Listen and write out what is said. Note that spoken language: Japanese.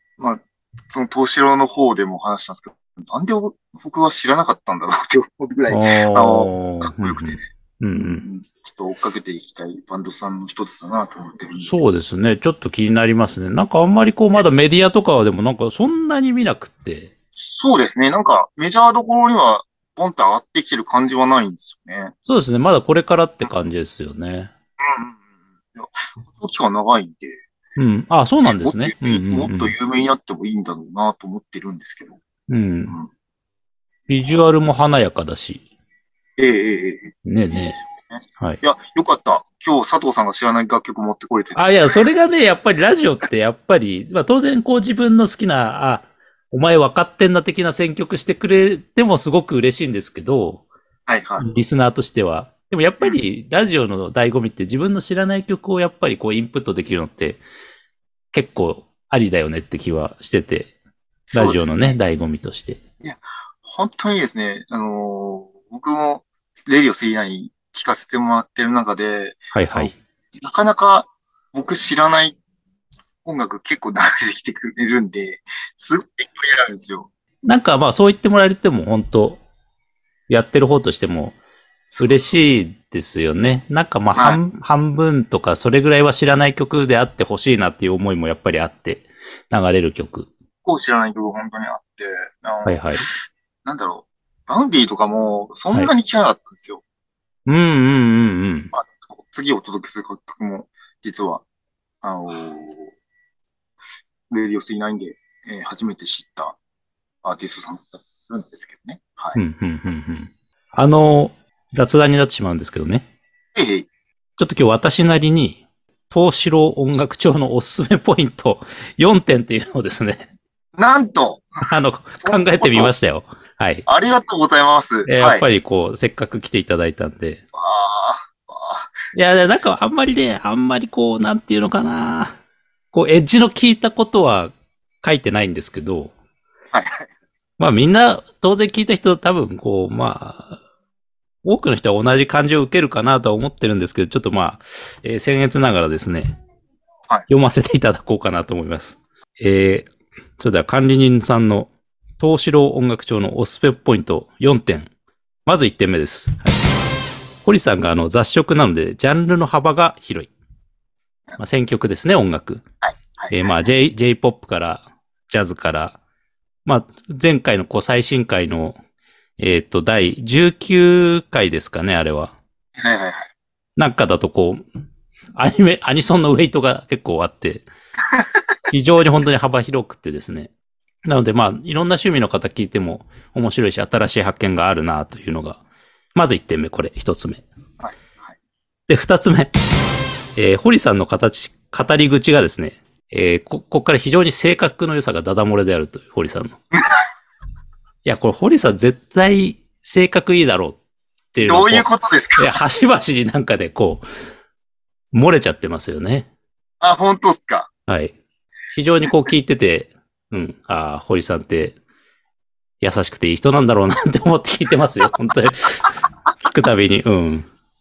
まあ、その東四郎の方でも話したんですけど、なんで僕は知らなかったんだろうって思うぐらい、おかっこよくてね、うんう。うんんちょっと追っかけていきたいバンドさんの一つだなと思ってるんですけどそうですね。ちょっと気になりますね。なんかあんまりこう、まだメディアとかはでもなんかそんなに見なくって。そうですね。なんか、メジャーどころには、ポンと上がってきてる感じはないんですよね。そうですね。まだこれからって感じですよね。うんうんうん。いや時間長いんで、うん。あ、そうなんですね。うんうんもうっんと有名になってもいいんだろうなと思ってるんですけど。うん。ビジュアルも華やかだし。ええええええ。ねえねえ。はいい。や、よかった。今日佐藤さんが知らない楽曲持ってこれて。あ、いや、それがね、やっぱりラジオって、やっぱり、まあ当然こう自分の好きな、あ、お前分かってんな的な選曲してくれてもすごく嬉しいんですけど、はいはい。リスナーとしては。でもやっぱりラジオの醍醐味って自分の知らない曲をやっぱりこうインプットできるのって結構ありだよねって気はしてて、ラジオのね、醍醐味として。本当にですね、あのー僕も、レディオ3に聞かせてもらってる中で、はいはい。なかなか僕知らない音楽結構流れてきてくれるんで、すごい勉強になるんですよ。なんかまあそう言ってもらえても本当、やってる方としても嬉しいですよね。なんかまあはい半,、半分とかそれぐらいは知らない曲であってほしいなっていう思いもやっぱりあって、流れる曲。結構知らない曲が本当にあって、あのはいはい。なんだろう、バウンディとかもそんなに聞かなかったんですよ。うんうんうんうん。次お届けする楽曲も、実は、あのーレディオ3ないんで、えー初めて知ったアーティストさんだったんですけどね。はうい。んうんうんうん。あの、雑談になってしまうんですけどね。えいえいちょっと今日私なりに、東四郎音楽長のおすすめポイント4点っていうのをです ね、なんとあの、考えてみましたよ。はい。ありがとうございます。えーやっぱはい。りこう、せっかく来ていただいたんで。あーあいや、でなんかあんまりね、あんまりこう、なんていうのかな。こう、エッジの効いたことは書いてないんですけど。はい。まあみんな、当然聞いた人多分こう、まあ、多くの人は同じ感じを受けるかなとは思ってるんですけど、ちょっとまあ、えー、僭越ながらですね、はい読ませていただこうかなと思います。えー、それでは管理人さんの、東四郎音楽長のおすすめポイント4点。まず1点目です。はい堀さんがあの雑食なので、ジャンルの幅が広い。まあ、選曲ですね、音楽。ーはい。えーまあ J、J-POP から、ジャズから、まあ、前回のこう最新回の、えーっと、第19回ですかね、あれは。はいはいはい。なんかだとこう、アニメ、アニソンのウェイトが結構あ って、非常に本当に幅広くてですね。なのでまあ、いろんな趣味の方聞いても面白いし、新しい発見があるなというのが、まず1点目、これ、1つ目。はいはいで、2つ目。えー堀さんの形、語り口がですね、えーこ、ここから非常に性格の良さがダダ漏れであるという、堀 さんの。いや、これ堀さん絶対性格いいだろうっていうのどをういうことですかいや、端々になんかでこう、漏れちゃってますよね。あ、本当っすか。はい。非常にこう聞いてて、うん、ああ、堀さんって、優しくていい人なんだろうなって思って聞いてますよ、本当に。聞くたびに、うん。